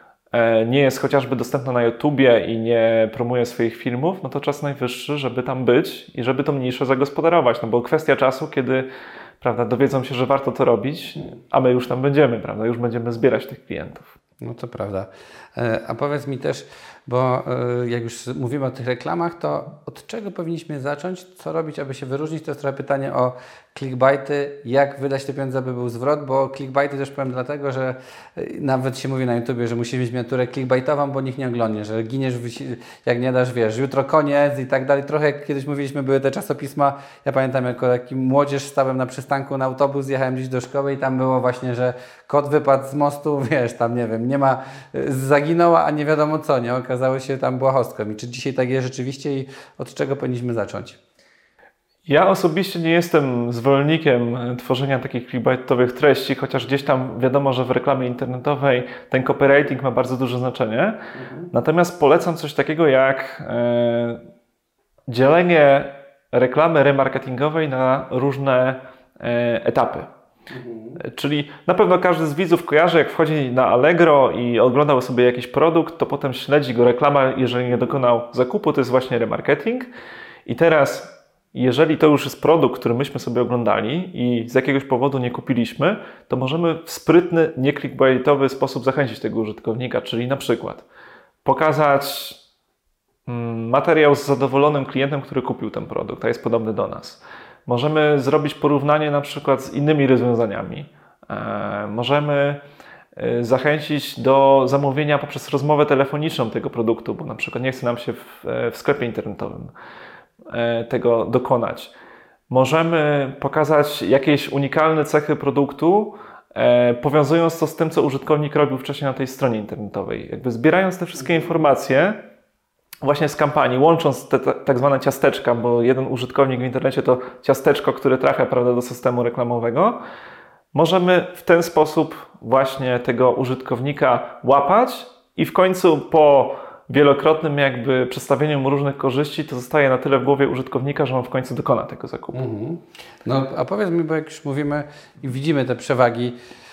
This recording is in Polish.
nie jest chociażby dostępna na YouTubie i nie promuje swoich filmów, no to czas najwyższy, żeby tam być i żeby tą niszę zagospodarować. No bo kwestia czasu, kiedy prawda, dowiedzą się, że warto to robić, a my już tam będziemy, prawda, już będziemy zbierać tych klientów. No to prawda. E, A powiedz mi też, bo e, jak już mówimy o tych reklamach, to od czego powinniśmy zacząć? Co robić, aby się wyróżnić? To jest trochę pytanie o clickbaity. Jak wydać te pieniądze, aby był zwrot? Bo clickbaity też powiem dlatego, że e, nawet się mówi na YouTubie, że musimy mieć miniaturę clickbaitową, bo nikt nie oglądnie, że giniesz, jak nie dasz, wiesz, jutro koniec i tak dalej. Trochę jak kiedyś mówiliśmy, były te czasopisma. Ja pamiętam, jako taki młodzież stałem na przystanku na autobus, jechałem gdzieś do szkoły i tam było właśnie, że kot wypadł z mostu, wiesz, tam nie wiem, nie ma, zaginęła, a nie wiadomo co, nie? Okazało się tam błahostką. I czy dzisiaj tak jest rzeczywiście i od czego powinniśmy zacząć? Ja osobiście nie jestem zwolennikiem tworzenia takich clickbaitowych treści, chociaż gdzieś tam wiadomo, że w reklamie internetowej ten copywriting ma bardzo duże znaczenie. Natomiast polecam coś takiego jak e, dzielenie reklamy remarketingowej na różne e, etapy. Czyli na pewno każdy z widzów kojarzy, jak wchodzi na Allegro i oglądał sobie jakiś produkt, to potem śledzi go reklama, jeżeli nie dokonał zakupu, to jest właśnie remarketing. I teraz, jeżeli to już jest produkt, który myśmy sobie oglądali i z jakiegoś powodu nie kupiliśmy, to możemy w sprytny, nie sposób zachęcić tego użytkownika, czyli na przykład pokazać mm, materiał z zadowolonym klientem, który kupił ten produkt, a jest podobny do nas. Możemy zrobić porównanie na przykład z innymi rozwiązaniami. E, możemy e, zachęcić do zamówienia poprzez rozmowę telefoniczną tego produktu, bo na przykład nie chce nam się w, e, w sklepie internetowym tego dokonać. Możemy pokazać jakieś unikalne cechy produktu, powiązując to z tym, co użytkownik robił wcześniej na tej stronie internetowej. Jakby zbierając te wszystkie informacje, właśnie z kampanii, łącząc te tak zwane ciasteczka, bo jeden użytkownik w internecie to ciasteczko, które trafia prawda, do systemu reklamowego, możemy w ten sposób właśnie tego użytkownika łapać i w końcu po wielokrotnym jakby przedstawieniu mu różnych korzyści, to zostaje na tyle w głowie użytkownika, że on w końcu dokona tego zakupu. Mhm. No a powiedz mi, bo jak już mówimy i widzimy te przewagi,